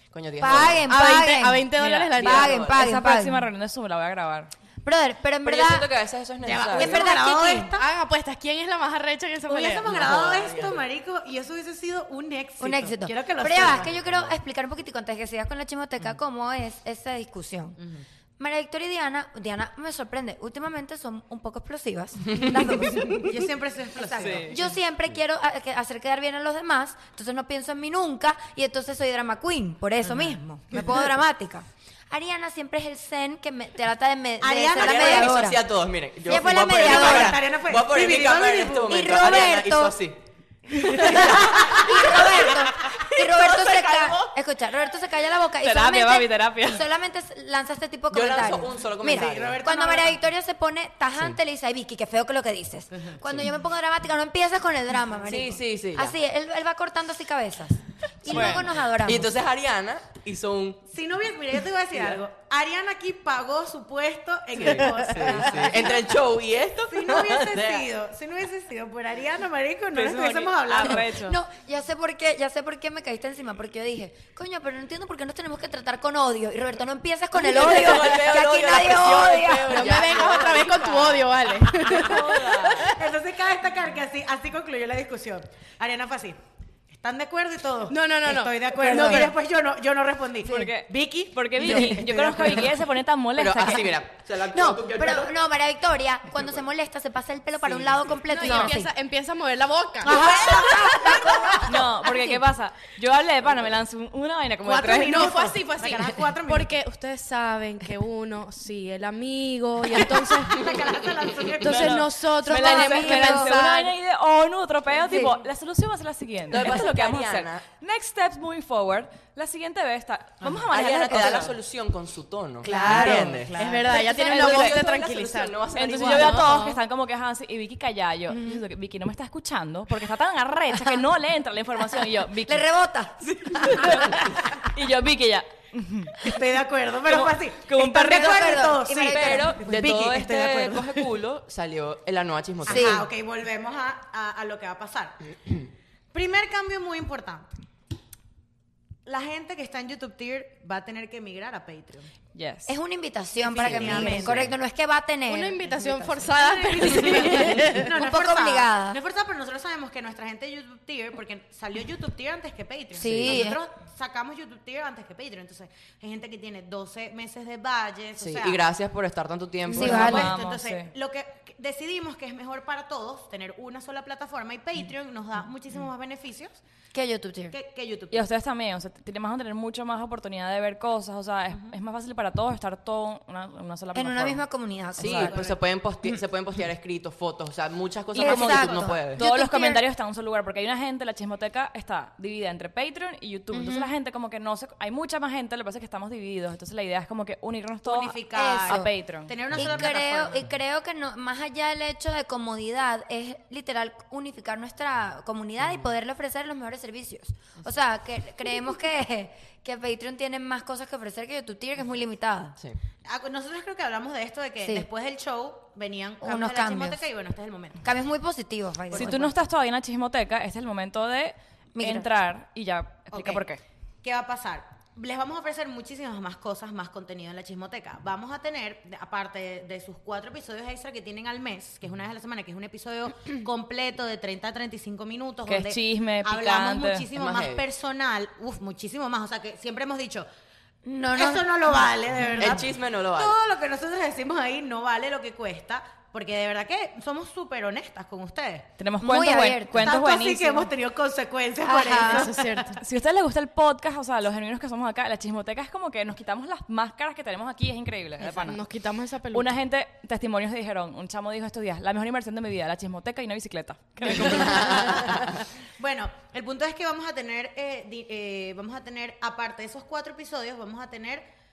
Coño, 10 Paguen, a 20, paguen. a 20 dólares la entrada. Paguen, paguen, Esa paguen. próxima reunión de Zoom la voy a grabar. Brother, pero en Pero yo verdad... siento que a veces eso es necesario. Es verdad, grabado Kiki. esto. Hagan apuestas, ¿quién es la más arrecha Pues que se pelea? Hubiésemos grabado esto, marico, y eso hubiese sido un éxito. Un éxito. Quiero que lo Pero ya va, sepan. es que yo quiero explicar un poquitico antes de que sigas con la chimoteca cómo es esa discusión. María Victoria y Diana, Diana me sorprende, últimamente son un poco explosivas. las dos. Yo siempre soy explosiva. Exacto. Yo siempre quiero a- que- hacer quedar bien a los demás, entonces no pienso en mí nunca y entonces soy drama queen, por eso mismo. Me pongo dramática. Ariana siempre es el zen que me trata de, me, de Ariana ser la Ariana Ariana hizo mediadora. así a todos, miren. Yo Ella fue voy la a poner mi mediadora. cámara. Ariana fue Voy a poner mi dividi, cámara en dividi. este Y momento. Ariana hizo Roberto. así. Y Roberto, y Roberto Todo se, se ca- calmó. Escucha, Roberto se calla la boca. y Terapia, solamente- papi, terapia. Solamente s- lanza este tipo de Yo lanzo comentarios. un solo Mira, comentario. Sí, Roberto cuando no María habla. Victoria se pone tajante, le dice, ay, Vicky, qué feo que lo que dices. Cuando yo me pongo dramática, no empiezas con el drama, marico. sí, sí, ya. Así, él, él va cortando así cabezas. Y Bueno. luego nos adoramos. Y entonces Ariana hizo un... Si no hubiese, mira, yo te voy a decir algo. Ariana aquí pagó su puesto en Sí, el sí, podcast. sí. Entre el show y esto. Si no o sea, hubiese sido, si no hubiese sido por Ariana, marico, no nos Empezamos aquí, hubiésemos hablado. arrecho. No, ya sé por qué, ya sé por qué me caíste encima, porque yo dije, coño, pero no entiendo por qué nos tenemos que tratar con odio. Y Roberto, no empiezas con el odio, Con que el odio, el aquí odio, la nadie presión, el odia. feo, No Ya, me vengas otra vez con tu odio, vale. Entonces cabe destacar que así, así concluyó la discusión. Ariana fue así. ¿Están de acuerdo y todo? No, no, no, no. Estoy de acuerdo. No, y pero- después yo no, yo no respondí. Porque, Vicky. Porque Yo- Vicky, estoy yo de conozco a acuerdo. Vicky ella se pone tan Pero molesta. así, que- mira. se la- No, pero no, María Victoria, cuando se molesta, se pasa el pelo para un lado completo No, y y yo no empieza, sé. empieza a mover la boca. No, porque ¿qué pasa? Yo hablé de pana, me lanzó un- una vaina como de Cuatro tres minutos. No, fue así, fue así. La caraja, cuatro minutos. Porque ustedes saben que uno sí, el amigo, y entonces, La caraja se lanzó en el- entonces nosotros me lancé- tenemos que me lancé una pensar. vaina ahí de ONU, otro pedo, tipo, la solución va a ser la siguiente. Lo que Esto es pasa lo es que que vamos a hacer. Ariana- Next steps moving forward. La siguiente vez está, vamos a manejar Ariana las te da la cosas. solución con su tono. Claro, ¿Entiendes? claro. Es verdad, ella tiene una Entonces, voz de esa es la tranquilizar. solución, no va a sonar Entonces yo igual, veo a ¿no? todos que están como que Hansi y Vicky Callayo. Yo siento que Vicky no me está escuchando porque está tan arrecha que no le entra la información. Y yo, Vicky. Le rebota. y yo, Vicky ya. Estoy de acuerdo, pero Como- fue así. como un ¿Están de perrito acuerdo acuerdo. todos? Y Sí, María Pero de Vicky, todo estoy de este acuerdo. coge culo salió en la nueva chismosa. Sí. Ajá, ok, volvemos a, a- a lo que va a pasar. Primer cambio muy importante. La gente que está en YouTube Tier va a tener que emigrar a Patreon. Yes. Es una invitación para que me Definitivamente. digan. Correcto, no es que va a tener. Una invitación forzada, Ah, pero sí. no, Un es poco forzada. obligada. No es forzada, pero nosotros sabemos que nuestra gente de YouTube Tier, porque salió YouTube Tier antes que Patreon. Sí. Nosotros sacamos YouTube Tier antes que Patreon. Entonces, hay gente que tiene 12 meses de valles. Sí, o sea, y gracias por estar tanto tiempo. Sí, Por vale. supuesto, Vamos, Entonces, sí. lo que que decidimos que es mejor para todos tener una sola plataforma y Patreon nos da muchísimos más beneficios Que YouTube tier. que, que YouTube. Y a ustedes también, o sea, tienen- van a tener mucho más oportunidad de ver cosas, o sea, es, es más fácil para todos, estar todo una, una sola En plataforma. una misma comunidad. Sí, claro. pues se pueden, postear, se pueden postear escritos, fotos, o sea, muchas cosas Y como exacto. YouTube no puede. Yo- Todos YouTube los tiene- comentarios están en un solo lugar, porque hay una gente, la chismoteca está dividida entre Patreon y YouTube. Entonces la gente como que no se... Hay mucha más gente, lo que pasa es que estamos divididos. Entonces la idea es como que unirnos todos a- Unificar. a Patreon. Tener una y sola creo, plataforma. y creo que no, más allá del hecho de comodidad, es literal unificar nuestra comunidad y poderle ofrecer los mejores servicios. O sea, que creemos que, que Patreon tiene más cosas que ofrecer que YouTube tiene, que es muy limitada. Sí. Ah, Nosotros creo que hablamos de esto, de que Sí. después del show venían cambios Unos de la cambios. chismoteca y bueno, este es el momento. Cambios muy positivos, by the Si way. tú no estás todavía en la chismoteca, este es el momento de Migrar. entrar y ya explica Ok. por qué. ¿Qué va a pasar? Les vamos a ofrecer muchísimas más cosas, más contenido en la chismoteca. Vamos a tener, de- aparte de, de sus cuatro episodios extra que tienen al mes, que es una vez a la semana, que es un episodio completo de 30 a 35 minutos, Que es donde chisme, hablamos picante. muchísimo Es más más, heavy. personal, uf, muchísimo más. O sea, que siempre hemos dicho, No, no. eso no lo vale, de verdad. El chisme no lo vale. Todo lo que nosotros decimos ahí no vale lo que cuesta, porque de verdad que somos súper honestas con ustedes. Tenemos Muy cuentos, buen- abierto. cuentos Tanto así que buenísimos. hemos tenido consecuencias por eso. Ajá. Eso es cierto. Si a ustedes les gusta el podcast, o sea, los genuinos que somos acá, la chismoteca es como que nos quitamos las máscaras que tenemos aquí, es increíble. de pana. Nos quitamos esa peluca. Una gente, testimonios dijeron, un chamo dijo estos días, la mejor inversión de mi vida, la chismoteca y una bicicleta. bueno, el punto es que vamos a tener, eh, di- eh, vamos a tener, aparte de esos cuatro episodios, vamos a tener